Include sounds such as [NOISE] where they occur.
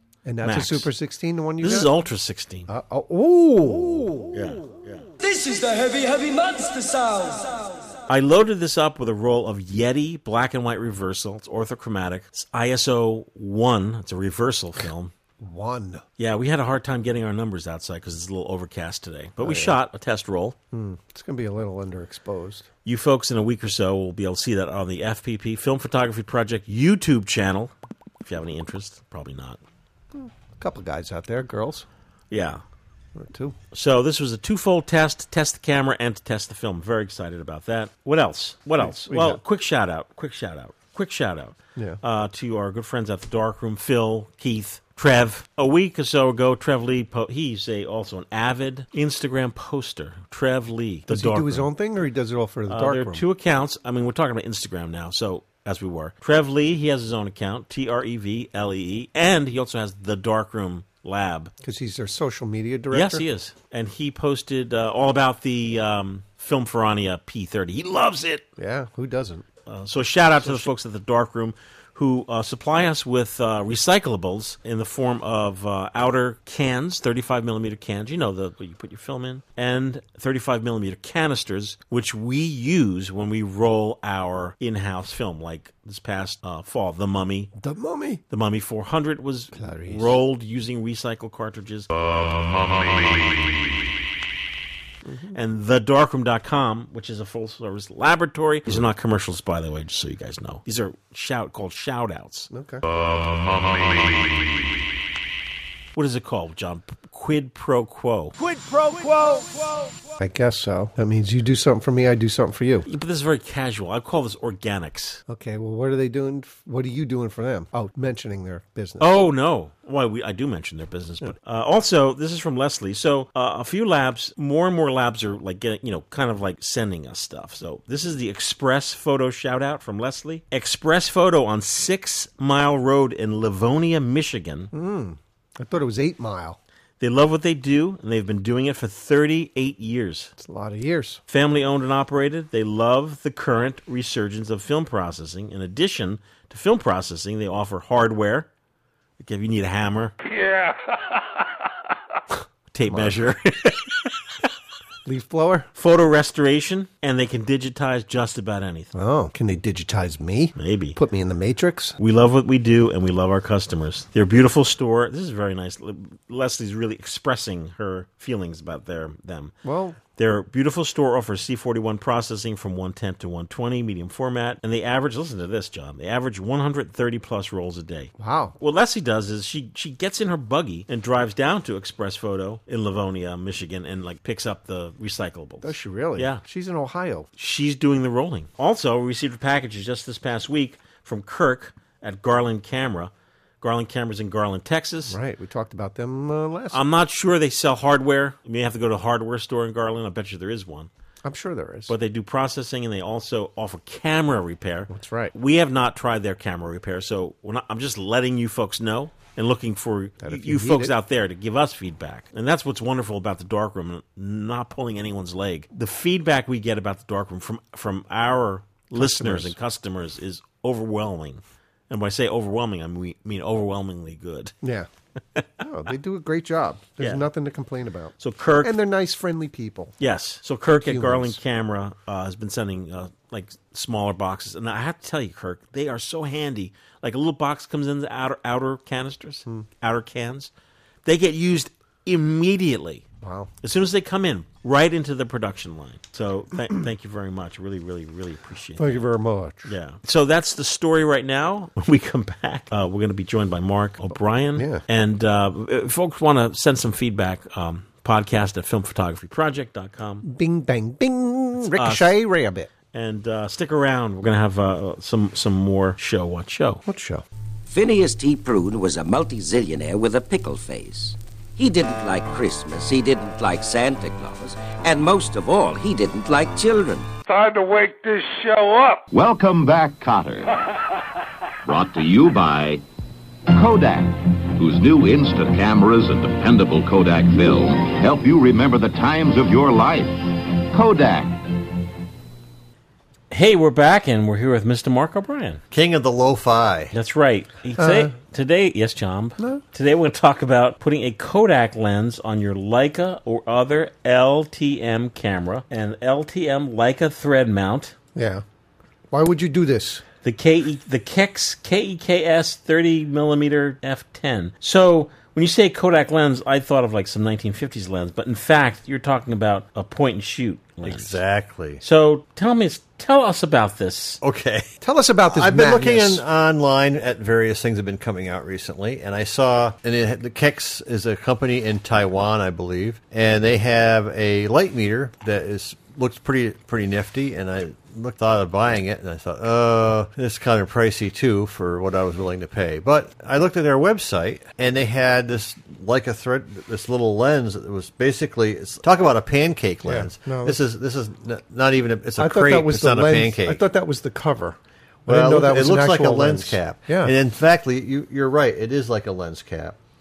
and that's Max. a Super sixteen. The one you This got. is Ultra 16. Uh, oh, ooh. This is the heavy, heavy monster sound! I loaded this up with a roll of Yeti black and white reversal. It's orthochromatic. It's ISO 1. It's a [LAUGHS] reversal film. one. Yeah, we had a hard time getting our numbers outside because it's a little overcast today. But Oh, we shot a test roll. It's gonna be a little underexposed. You folks in a week or so will be able to see that on the FPP Film Photography Project YouTube channel. If you have any interest, probably not. A couple guys out there, girls uh, Yeah. or two. So this was a twofold test: to test the camera and to test the film. Very excited about that. What else? What else? we well, got? quick shout out! Quick shout out! Quick shout out! Yeah. Uh, to our good friends at the Dark Room, Phil, Keith, Trev. A week or so ago, Trev Lee. Po- he's a also an avid Instagram poster. Trev Lee. The Does he Dark do his Room. own thing, or he does it all for the Uh, dark there are room? two accounts. I mean, we're talking about Instagram now, so as we were. Trev Lee, he has his own account, T R E V L E E, and he also has the Dark Room Lab. Because he's their social media director. Yes, he is. And he posted uh, all about the um, Film Ferrania P30. He loves it. Yeah, who doesn't? Uh, so shout out to the folks at the Dark Room who uh, supply us with uh, recyclables in the form of uh, outer cans, 35 millimeter cans, you know, the what you put your film in, and 35 millimeter canisters, which we use when we roll our in-house film, like this past uh, fall, The Mummy. The mummy. The Mummy 400 was rolled using recycled cartridges. Mm-hmm. and thedarkroom.com, which is a full service laboratory. These are not commercials, by the way, just so you guys know. These are shout called shout outs. Okay. What is it called, John? Quid pro quo. I guess so. That means you do something for me, I do something for you. But this is very casual. I call this organics. Okay, well, what are they doing? f- What are you doing for them? Oh, mentioning their business. Oh no! Why we I do mention their business, but uh, also this is from Leslie. So uh, a few labs, more and more labs are like getting, you know, kind of like sending us stuff. So this is the Express Photo shout out from Leslie. Express Photo on Six Mile Road in Livonia, Michigan. I thought it was Eight Mile. They love what they do, and they've been doing it for 38 years. It's a lot of years. Family owned and operated, they love the current resurgence of film processing. In addition to film processing, they offer hardware. Like if you need a hammer. Yeah. [LAUGHS] tape measure. [LAUGHS] Leaf blower? photo restoration, and they can digitize just about anything. Oh, can they digitize me? Maybe. Put me in the matrix? We love what we do and we love our customers. Their beautiful store. This is very nice. Le- Leslie's really expressing her feelings about their them. Well- their beautiful store offers C41 processing from 110 to 120 medium format and they average listen to this, John. They average 130 plus rolls a day. Wow. What Leslie does is she she gets in her buggy and drives down to Express Photo in Livonia, Michigan and like picks up the recyclables. Does she really? Yeah She's in Ohio. she's doing the rolling. Also, we received packages just this past week from Kirk at Garland Camera. Garland Camera's in Garland, Texas. Right. We talked about them uh, last. I'm not sure they sell hardware. You may have to go to a hardware store in Garland. I bet you there is one. I'm sure there is. But they do processing and they also offer camera repair. That's right. We have not tried their camera repair, so we're not, I'm just letting you folks know and looking for you, if you you need folks it. out there to give us feedback. And that's what's wonderful about the darkroom, n- not pulling anyone's leg. The feedback we get about the darkroom from from our listeners and customers is overwhelming. And when I say overwhelming, I mean, mean overwhelmingly good. yeah. [LAUGHS] no, they do a great job. There's Yeah. nothing to complain about. So Kirk and they're nice, friendly people. Yes. So Kirk Humans. at Garland Camera uh, has been sending uh, like smaller boxes, and I have to tell you, Kirk, they are so handy. Like a little box comes in the outer outer canisters, Hmm. outer cans. They get used immediately. Wow. As soon as they come in, right into the production line. So th- thank [CLEARS THROAT] you very much. Really, really, really appreciate it. Thank you very much. Yeah. So that's the story right now. When we come back, uh, we're going to be joined by Mark O'Brien. Yeah. And uh, if folks want to send some feedback, um, podcast at filmphotographyproject.com. Bing, bang, bing. Ricochet rabbit. and uh, stick around. We're gonna have uh, some some more show. What show? What show? Phineas T. Prune was a multi-zillionaire with a pickle face. He didn't like Christmas, he didn't like Santa Claus, and most of all, he didn't like children. Time to wake this show up. Welcome back, Cotter. Brought to you by Kodak, whose new instant cameras and dependable Kodak film help you remember the times of your life. Kodak. Hey, we're back, and we're here with Mr. Mark O'Brien. King of the lo-fi. That's right. Today, today yes, Chomp. Today we're gonna talk about putting a Kodak lens on your Leica or other LTM camera, an LTM Leica thread mount. Yeah. Why would you do this? The KE the Kex E KEKS 30 millimeter f10. So when you say Kodak lens, I thought of like some 1950s lens, but in fact, you're talking about a point and shoot lens. Exactly. So tell me, tell us about this. Okay. Tell us about this. I've been looking madness. in, online at various things that have been coming out recently, and I saw, and it, had- the Kex is a company in Taiwan, I believe, and they have a light meter that is looks pretty pretty nifty, and I looked thought of buying it, and I thought, uh, this is kind of pricey too for what I was willing to pay. But I looked at their website, and they had this like a thread, this little lens that was basically it's, talk about a pancake lens. no. this is this is n- not even a, it's a I thought crepe. that was it's the not lens. a pancake. I thought that was the cover. I Well, didn't know it that look- was it an looks like a actual lens, cap. Yeah. And in fact, Lee, you, you're right. It is like a lens cap.